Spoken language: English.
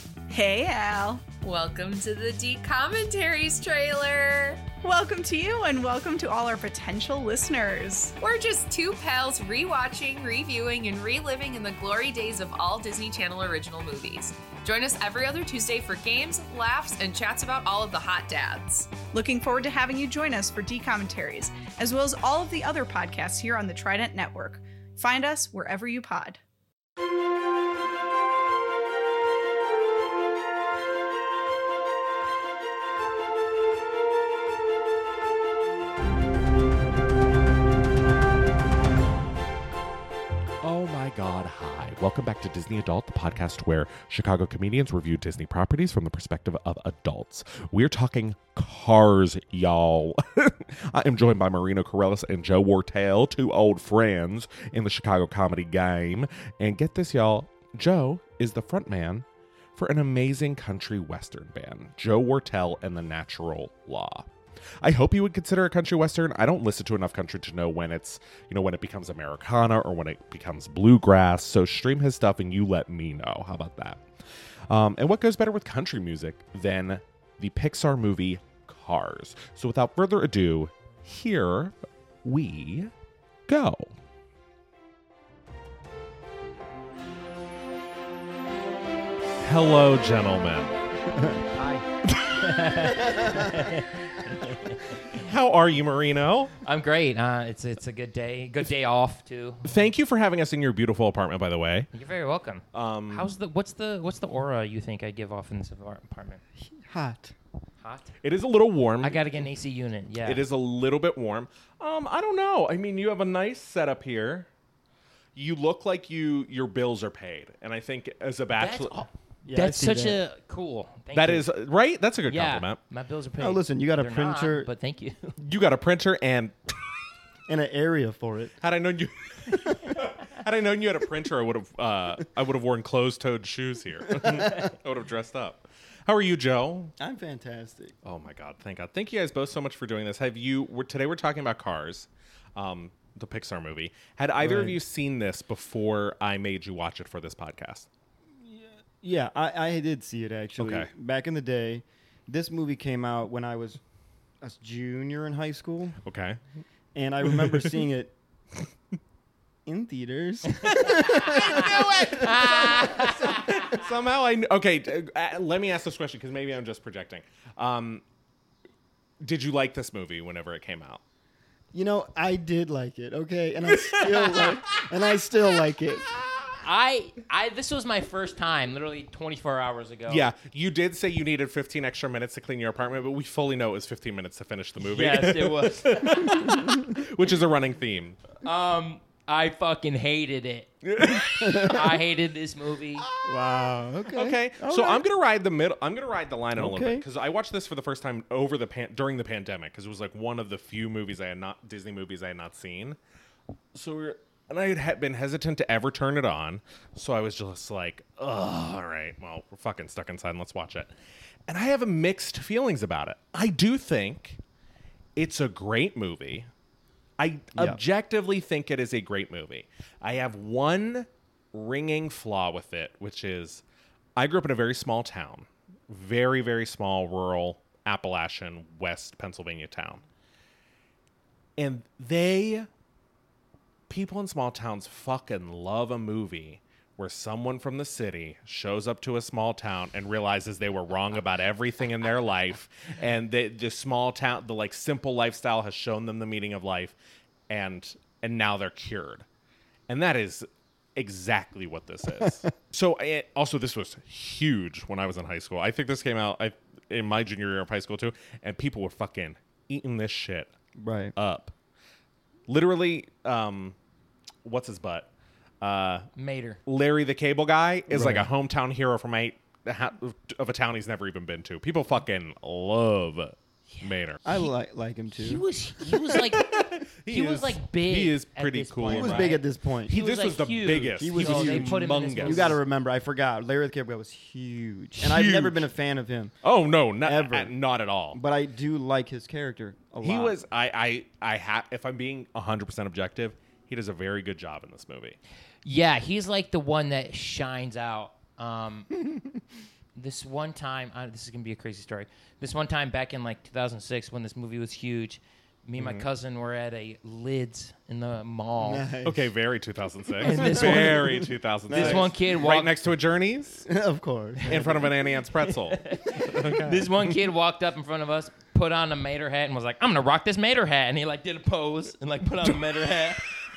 Hey, Al. welcome to the D Commentaries trailer. Welcome to you and welcome to all our potential listeners. We're just two pals rewatching, reviewing, and reliving in the glory days of all Disney Channel original movies. Join us every other Tuesday for games, laughs, and chats about all of the hot dads. Looking forward to having you join us for D commentaries, as well as all of the other podcasts here on the Trident Network. Find us wherever you pod. Oh my God, hi. Welcome back to Disney Adult, the podcast where Chicago comedians review Disney properties from the perspective of adults. We're talking cars, y'all. I am joined by Marino Corellis and Joe Wartell, two old friends in the Chicago comedy game. And get this, y'all, Joe is the frontman for an amazing country western band, Joe Wartell and the Natural Law. I hope you would consider a country western. I don't listen to enough country to know when it's, you know, when it becomes Americana or when it becomes bluegrass. So stream his stuff and you let me know. How about that? Um, and what goes better with country music than the Pixar movie Cars? So without further ado, here we go. Hello, gentlemen. How are you, Marino? I'm great. Uh, it's it's a good day. Good day off too. Thank you for having us in your beautiful apartment, by the way. You're very welcome. Um, How's the what's the what's the aura you think I give off in this apar- apartment? Hot. Hot. It is a little warm. I gotta get an AC unit. Yeah. It is a little bit warm. Um, I don't know. I mean, you have a nice setup here. You look like you your bills are paid, and I think as a That's, bachelor, all- Yeah, that's I see such a cool. Thank that you. is right. That's a good yeah. compliment. My bills are paid. Oh, listen, you got a They're not, printer- but thank you. You got a printer, and And an area for it. had I known you, had I known you had a printer, I would have uh, I would have worn closed-toed shoes here. I would have dressed up. How are you, Joe? I'm fantastic. Oh my God! Thank God! Thank you guys both so much for doing this. Have you? We're, today we're talking about Cars, um, the Pixar movie. Had either of Right. you seen this before I made you watch it for this podcast? Yeah, I, I did see it actually. Okay. Back in the day, this movie came out when I was a junior in high school, Okay. and I remember seeing it in theaters. Somehow I kn- okay. t- Uh, let me ask this question because maybe I'm just projecting. Um, did you like this movie whenever it came out? you know, I did like it, okay, and I still like, and I still like it. I I this was my first time, literally 24 hours ago. Yeah, you did say you needed 15 extra minutes to clean your apartment, but we fully know it was 15 minutes to finish the movie, Yes, it was. which is a running theme. um, I fucking hated it. I hated this movie. Wow. Okay. Okay, All so right. I'm gonna ride the middle. I'm gonna ride the line in a little Okay. bit because I watched this for the first time over the pan- during the pandemic because it was like one of the few movies I had not Disney movies I had not seen. So we were, and I had he- been hesitant to ever turn it on. So I was just like, Ugh, all right, well we're fucking stuck inside. and Let's watch it. And I have a mixed feelings about it. I do think it's a great movie. I objectively think it is a great movie. I have one ringing flaw with it, which is I grew up in a very small town, very, very small, rural Appalachian, West Pennsylvania town. And they, people in small towns fucking love a movie where someone from the city shows up to a small town and realizes they were wrong about everything in their life and the the small town the like simple lifestyle has shown them the meaning of life and and now they're cured and that is exactly what this is so it, also this was huge when i was in high school i think this came out I, in my junior year of high school too and people were fucking eating this shit Right. up literally um what's his butt uh Mater. Larry the Cable Guy is like Right. a hometown hero from a of a town he's never even been to. People fucking love Maynard. I like like him too. He was he was like he, was is- like big. he is at pretty this cool, He point, He was right? big at this point. He this was, was like, the huge. biggest. He was So they huge. put him in this Humongous. movie. you got to remember, I forgot. Larry the Cable Guy was huge, and I've never Huge. been a fan of him. Oh no, not Ever. uh, not at all. But I do like his character a lot. he was. I I I ha- If I'm being 100 percent objective, he does a very good job in this movie. Yeah, he's like the one that shines out Um, this one time, uh, this is gonna be a crazy story. This one time back in like 2006, when this movie was huge, me and my cousin were at a Lids in the mall. Okay, very 2006. And this one- very 2006. This one kid right walked- next to a Journeys of course. in front of an Annie Ant's pretzel. This one kid walked up in front of us, put on a Mater hat, and was like, "I'm gonna rock this Mater hat," and he like did a pose and like put on a Mater hat.